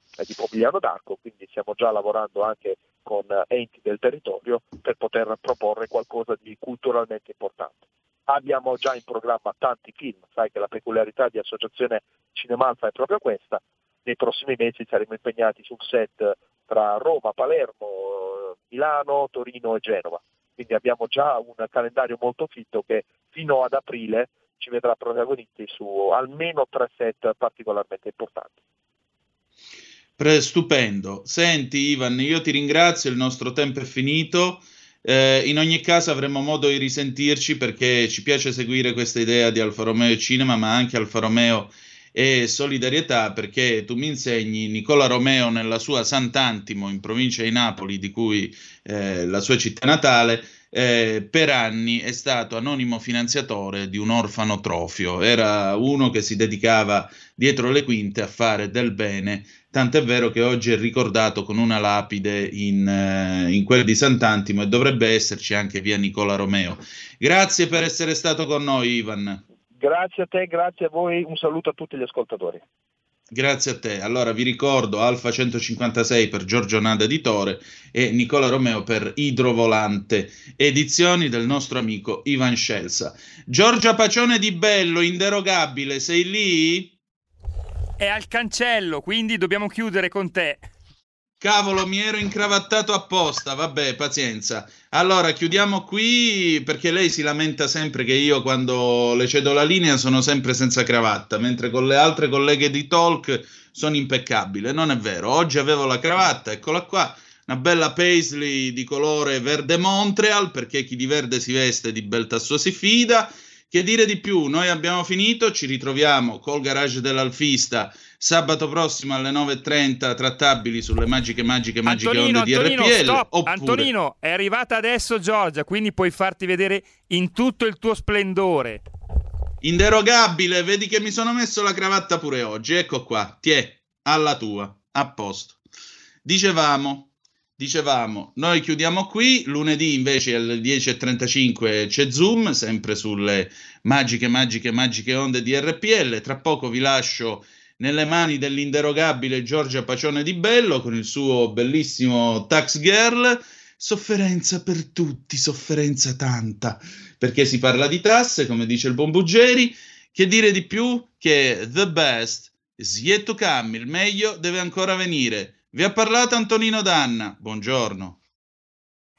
di Pomigliano d'Arco, quindi stiamo già lavorando anche con enti del territorio per poter proporre qualcosa di culturalmente importante. Abbiamo già in programma tanti film, sai che la peculiarità di Associazione Cinemalfa è proprio questa. Nei prossimi mesi saremo impegnati sul set tra Roma, Palermo, Milano, Torino e Genova. Quindi abbiamo già un calendario molto fitto che fino ad aprile ci vedrà protagonisti su almeno tre set particolarmente importanti. Pre- stupendo. Senti Ivan, io ti ringrazio, il nostro tempo è finito. Eh, in ogni caso avremo modo di risentirci perché ci piace seguire questa idea di Alfa Romeo e cinema, ma anche Alfa Romeo e solidarietà perché tu mi insegni Nicola Romeo nella sua Sant'Antimo in provincia di Napoli, di cui eh, la sua città natale, eh, per anni è stato anonimo finanziatore di un orfanotrofio. Era uno che si dedicava dietro le quinte a fare del bene, tant'è vero che oggi è ricordato con una lapide in, eh, in quel di Sant'Antimo e dovrebbe esserci anche via Nicola Romeo. Grazie per essere stato con noi, Ivan. Grazie a te, grazie a voi, un saluto a tutti gli ascoltatori. Grazie a te. Allora vi ricordo Alfa 156 per Giorgio Nada Editore e Nicola Romeo per Idrovolante, edizioni del nostro amico Ivan Scelsa. Giorgia Pacione di Bello, inderogabile, sei lì? È al cancello, quindi dobbiamo chiudere con te. Cavolo, mi ero incravattato apposta, vabbè, pazienza. Allora, chiudiamo qui perché lei si lamenta sempre che io quando le cedo la linea sono sempre senza cravatta, mentre con le altre colleghe di Talk sono impeccabile. Non è vero, oggi avevo la cravatta, eccola qua, una bella paisley di colore verde Montreal, perché chi di verde si veste di bel tasso si fida. Che dire di più? Noi abbiamo finito, ci ritroviamo col garage dell'Alfista sabato prossimo alle 9.30 trattabili sulle magiche, magiche, magiche Antonino, onde Antonino, di RPL. Stop. Oppure... Antonino, è arrivata adesso Giorgia, quindi puoi farti vedere in tutto il tuo splendore. Inderogabile, vedi che mi sono messo la cravatta pure oggi, ecco qua, tiè, alla tua, a posto. Dicevamo, Dicevamo, noi chiudiamo qui, lunedì invece alle 10.35 c'è Zoom, sempre sulle magiche, magiche, magiche onde di RPL. Tra poco vi lascio nelle mani dell'inderogabile Giorgia Pacione di Bello con il suo bellissimo Tax Girl. Sofferenza per tutti, sofferenza tanta, perché si parla di tasse, come dice il buon Buggeri. Che dire di più che the best is yet to come, il meglio deve ancora venire. Vi ha parlato Antonino Danna, buongiorno.